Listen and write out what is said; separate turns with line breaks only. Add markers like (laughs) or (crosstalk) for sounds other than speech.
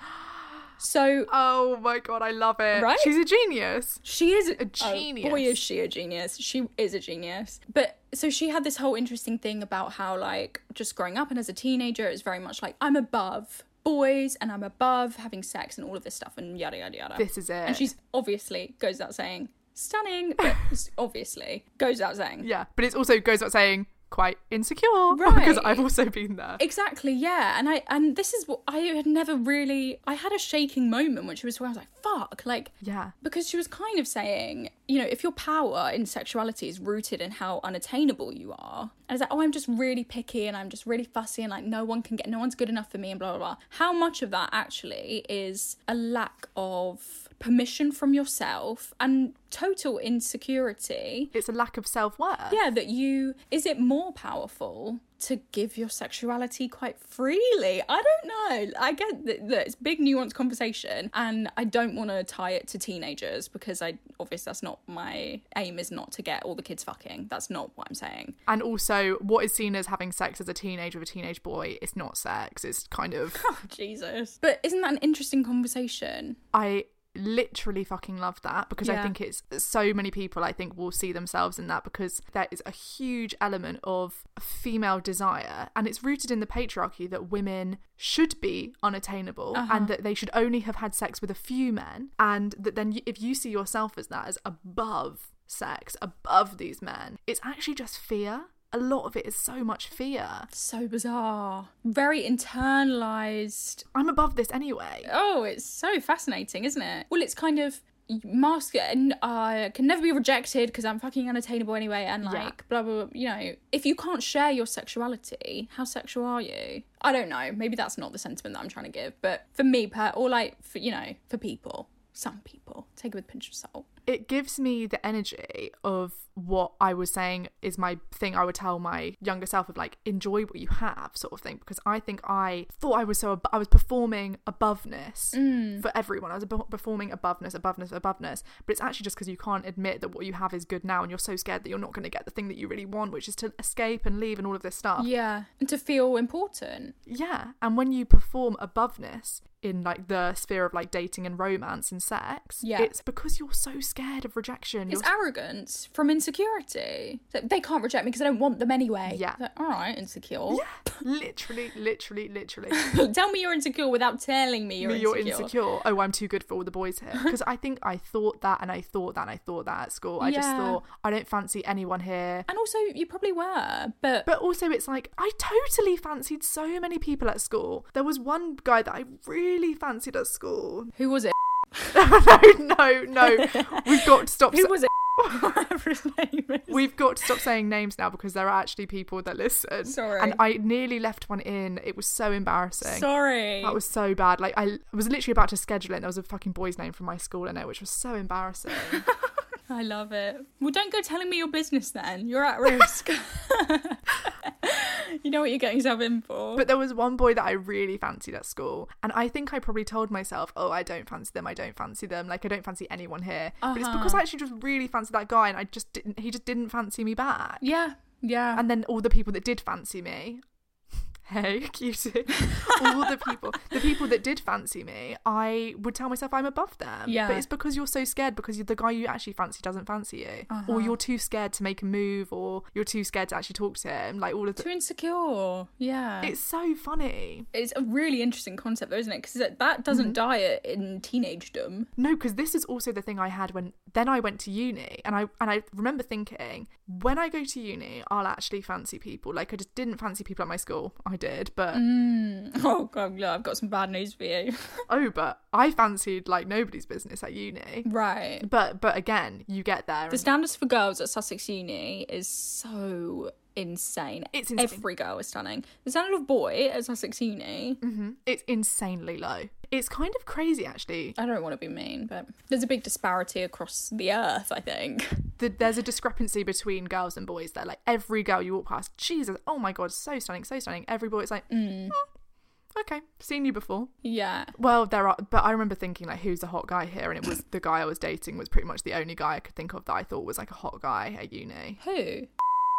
So
oh my god i love it
Right?
she's a genius
she is
A genius.
Oh, boy, is she a genius. She is a genius. But so she had this whole interesting thing about how, like, just growing up and as a teenager, it was very much like, I'm above boys and I'm above having sex and all of this stuff and yada, yada, yada.
This is it.
And she's obviously goes without saying, stunning,
(laughs)
but obviously goes without saying.
yeah but it also goes without saying quite insecure (laughs) because
Right.
i've also been there
Exactly, yeah. And I and this is what I had never really I had a shaking moment when she was talking. I was like, fuck, like
Yeah.
Because she was kind of saying, you know, if your power in sexuality is rooted in how unattainable you are, and it's like, oh, I'm just really picky and I'm just really fussy and like no one can get no one's good enough for me and blah blah blah. How much of that actually is a lack of permission from yourself and total insecurity
it's a lack of self-worth
yeah that you is it more powerful to give your sexuality quite freely i don't know i get that, that it's big nuanced conversation and i don't want to tie it to teenagers because i obviously that's not my aim is not to get all the kids fucking that's not what i'm saying
and also what is seen as having sex as a teenager with a teenage boy it's not sex it's kind of
jesus but isn't that an interesting conversation
i literally fucking love that because i
Yeah.
think it's so many people i think will see themselves in that because there is a huge element of female desire and it's rooted in the patriarchy that women should be unattainable and that they should only have had sex with a few men and that then you, if you see yourself as that as above sex above these men it's actually just fear a lot of it is so much fear.
So bizarre. Very internalized.
I'm above this anyway.
Oh, it's so fascinating, isn't it? Well, it's kind of mask and I can never be rejected because I'm fucking unattainable anyway and like
Yeah.
blah, blah blah you know if you can't share your sexuality how sexual are you I don't know maybe that's not the sentiment that I'm trying to give but for me per or like for you know for people some people take it with a pinch of salt
it gives me the energy of what I was saying is my thing I would tell my younger self of like enjoy what you have sort of thing because I think I thought I was so ab- I was performing aboveness
Mm.
for everyone I was ab- performing aboveness aboveness aboveness but it's actually just because you can't admit that what you have is good now and you're so scared that you're not going to get the thing that you really want which is to escape and leave and all of this stuff
yeah and to feel important
yeah, and when you perform aboveness in like the sphere of like dating and romance and sex,
Yeah.
it's because you're so scared of rejection.
it's
You're-
arrogance from insecurity That they can't reject me because I don't want them anyway
Yeah.
It's like, all right insecure
literally, literally,
(laughs)
literally.
tell me you're insecure without telling me you're,
Me, you're insecure. Oh, I'm too good for all the
(laughs)
boys here. Because I think I thought that, and I thought that, and I thought that at school. I just
Yeah.
thought I don't fancy anyone here.
And also, you probably were, but,
But also, it's like I totally fancied so many people at school. There was one guy that I really fancied at school. (laughs)
who was it?
no, no,
(laughs)
no. We've got to stop.
Who
sa-
was it? Whatever his name is.
(laughs) We've got to stop saying names now because there are actually people that listen.
Sorry.
And I nearly left one in. It was so embarrassing.
Sorry.
That was so bad. Like I was literally about to schedule it and there was a fucking boy's name from my school in it, which was so embarrassing.
I love it. Well, don't go telling me your business then. You're at risk. (laughs) you know what you're getting yourself in for.
but there was one boy that I really fancied at school. And I think I probably told myself, Oh, I don't fancy them, I don't fancy them, like I don't fancy anyone here. But it's because I actually just really fancied that guy and I just didn't he just didn't fancy me back.
yeah, yeah.
and then all the people that did fancy me (laughs) hey (laughs) cutie all the people the people that did fancy me i would tell myself i'm above them
Yeah.
but it's because you're so scared because the guy you actually fancy doesn't fancy you or you're too scared to make a move or you're too scared to actually talk to him like all of
Too
the
insecure. Yeah. It's,
it's so funny
a really interesting concept, though, isn't it? Because that, that doesn't
Mm-hmm.
die at- in teenagedom.
No, because this is also the thing I had when then I went to uni, and I and I remember thinking when I go to uni, I'll actually fancy people. Like I just didn't fancy people at my school. I did, but
Oh, God, look, I've got some bad news for you. (laughs)
oh, but I fancied like nobody's business at uni.
right.
But but again, you get there.
The
and
standards for girls at Sussex Uni is so insane.
It's insane.
Every girl is stunning. The standard of boy at Sussex Uni,
it's insanely low. It's kind of crazy actually.
I don't want to be mean, but there's a big disparity across the earth, I think. (laughs)
The, there's a discrepancy between girls and boys there. Like every girl you walk past, Jesus, oh my god, so stunning, so stunning. Every boy is like, "Mm, okay, seen you before.
Yeah.
Well, there are, but I remember thinking like, who's the hot guy here? And it was the guy I was dating was pretty much the only guy I could think of that I thought was like a hot guy at uni.
Who?